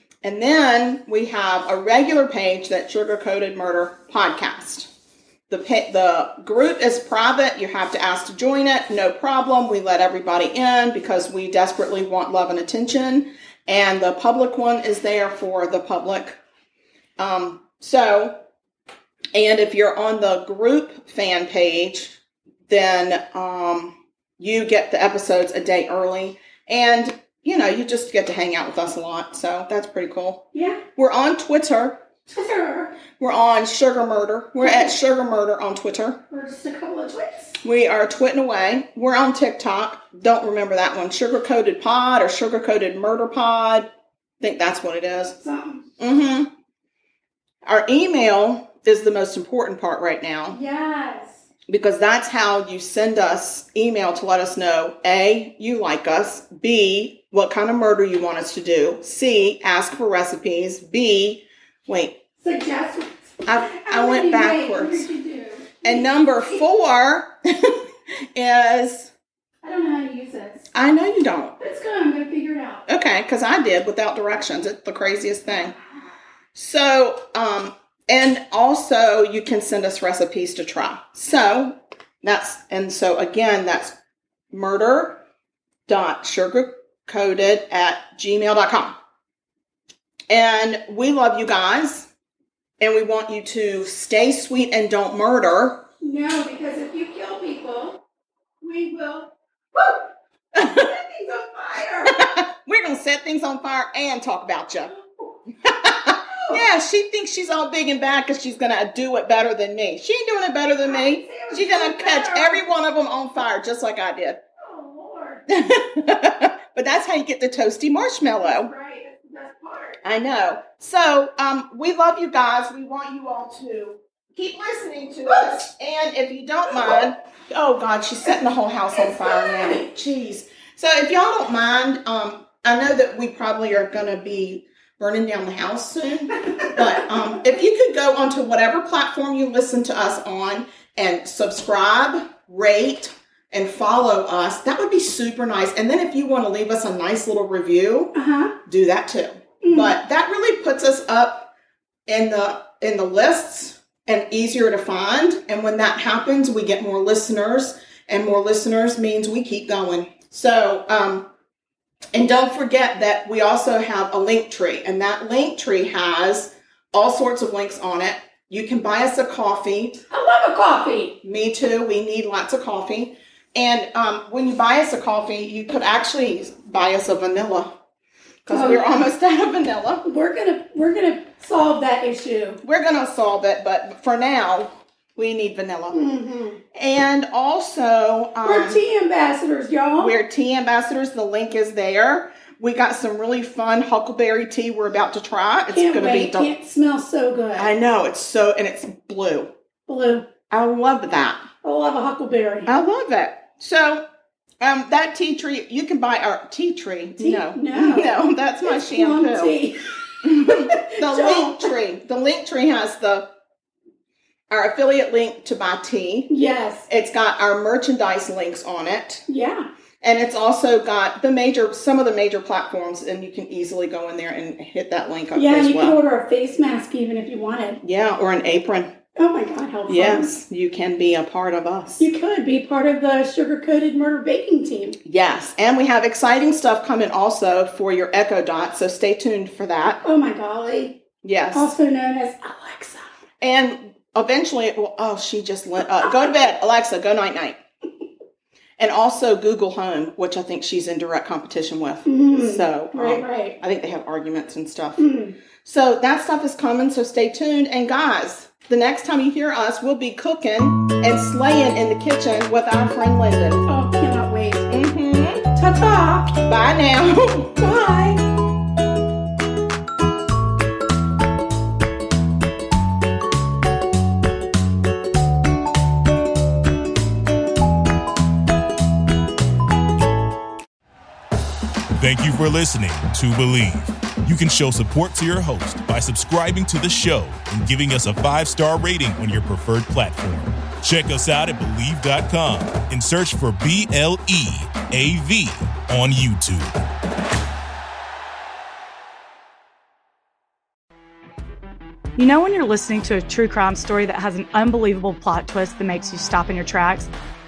And then we have a regular page that's Sugar Coated Murder podcast. The pa- the group is private. You have to ask to join it. No problem. We let everybody in because we desperately want love and attention. And the public one is there for the public. Um, so, and if you're on the group fan page, then um, you get the episodes a day early. And, you know, you just get to hang out with us a lot. So that's pretty cool. Yeah. We're on Twitter. Twitter. We're on Sugar Murder. We're at Sugar Murder on Twitter. We're just a couple of twits. We are twitting away. We're on TikTok. Don't remember that one. Sugar Coated Pod or Sugar Coated Murder Pod. I think that's what it is. Something. Mm-hmm. Our email is the most important part right now. Yes. because that's how you send us email to let us know a you like us b what kind of murder you want us to do c ask for recipes b wait Suggestions. i, I Oh, went backwards What did you do? and number four is I know you don't. Let's go. I'm going to figure it out. Okay, because I did without directions. It's the craziest thing. So, um, and also you can send us recipes to try. So that's and so again, that's murder dot sugarcoated at gmail.com. And we love you guys. And we want you to stay sweet and don't murder. No, because if you kill people, we will. Woo! Everything's on fire. We're gonna set things on fire and talk about you. No. Yeah, she thinks she's all big and bad because she's gonna do it better than me. She ain't doing it better than me. She's gonna catch every one of them on fire just like I did. Oh, Lord. but that's how you get the toasty marshmallow. Right. That's the best part. I know. So um, we love you guys. We want you all to keep listening to us. And if you don't mind, oh God, she's setting the whole house on fire now. Jeez. So if y'all don't mind, um, I know that we probably are going to be burning down the house soon. But um, if you could go onto whatever platform you listen to us on and subscribe, rate, and follow us, that would be super nice. And then if you want to leave us a nice little review, Uh huh. do that too Mm. but that really puts us up in the in the lists and easier to find and when that happens we get more listeners and more listeners means we keep going so um and don't forget that we also have a link tree and that link tree has all sorts of links on it you can buy us a coffee I love a coffee. me too. We need lots of coffee. And um, when you buy us a coffee, you could actually buy us a vanilla because Oh, we're yeah. almost out of vanilla. We're gonna we're gonna solve that issue. We're going to solve it, but for now, we need vanilla. Mm-hmm. And also, um, We're tea ambassadors, y'all. we're tea ambassadors. The link is there. We got some really fun huckleberry tea we're about to try. It's can't going to wait. be del- Can't smell so good. I know. It's so, and it's blue. Blue. I love that. I love a huckleberry. I love it. So, um, that tea tree you can buy our tea tree. Tea- No, no. no, that's my It's plum shampoo. tea. The link tree. The link tree has the our affiliate link to buy tea. Yes. It's got our merchandise links on it, Yeah. and it's also got the major some of the major platforms, and you can easily go in there and hit that link up Yeah. as You well. can order a face mask even if you wanted. yeah, or an apron. Oh my God, helpful. Yes, you can be a part of us. You could be part of the sugar coated murder baking team. Yes, and we have exciting stuff coming also for your Echo Dot, so stay tuned for that. Oh my golly. Yes, Also known as Alexa. and eventually it will. Oh, she just let uh, go to bed, Alexa. Go night night. And also Google Home, which I think she's in direct competition with. Mm. So um, right, right. I think they have arguments and stuff. Mm. So that stuff is coming. So stay tuned. And guys, the next time you hear us, we'll be cooking and slaying in the kitchen with our friend Lyndon. Oh, cannot wait. hmm Ta ta. Bye now. Bye. Thank you for listening to Believe. You can show support to your host by subscribing to the show and giving us a five star rating on your preferred platform. Check us out at Believe.com and search for B L E A V on YouTube. You know, when you're listening to a true crime story that has an unbelievable plot twist that makes you stop in your tracks?